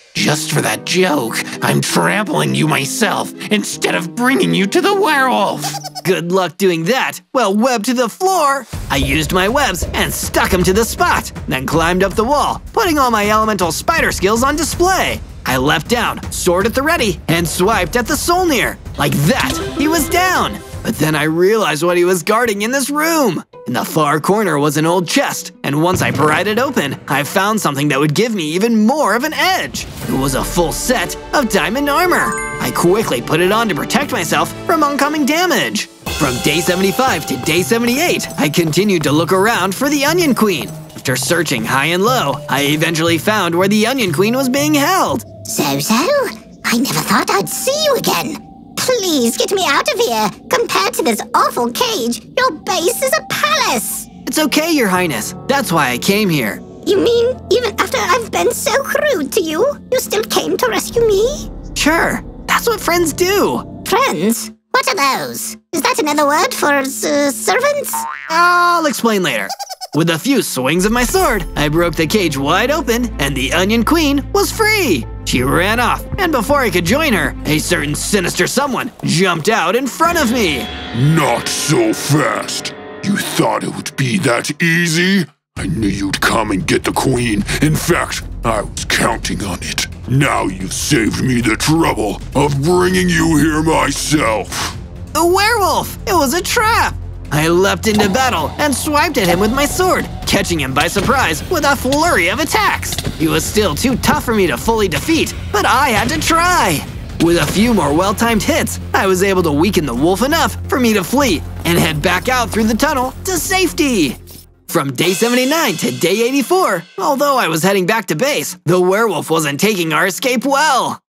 Just for that joke, I'm trampling you myself instead of bringing you to the werewolf. Good luck doing that. Well, web to the floor. I used my webs and stuck them to the spot, then climbed up the wall, putting all my elemental spider skills on display. I leapt down, sword at the ready, and swiped at the Solnir. Like that, he was down. But then I realized what he was guarding in this room. In the far corner was an old chest, and once I pried it open, I found something that would give me even more of an edge. It was a full set of diamond armor. I quickly put it on to protect myself from oncoming damage. From day 75 to day 78, I continued to look around for the Onion Queen. After searching high and low, I eventually found where the Onion Queen was being held. Zozo, I never thought I'd see you again. Please get me out of here. Compared to this awful cage, your base is a palace. It's okay, Your Highness. That's why I came here. You mean even after I've been so crude to you, you still came to rescue me? Sure, that's what friends do. Friends? What are those? Is that another word for uh, servants? I'll explain later. With a few swings of my sword, I broke the cage wide open, and the Onion Queen was free. She ran off, and before I could join her, a certain sinister someone jumped out in front of me. Not so fast. You thought it would be that easy? I knew you'd come and get the queen. In fact, I was counting on it. Now you've saved me the trouble of bringing you here myself. A werewolf! It was a trap! I leapt into battle and swiped at him with my sword, catching him by surprise with a flurry of attacks. He was still too tough for me to fully defeat, but I had to try. With a few more well-timed hits, I was able to weaken the wolf enough for me to flee and head back out through the tunnel to safety. From day 79 to day 84, although I was heading back to base, the werewolf wasn't taking our escape well.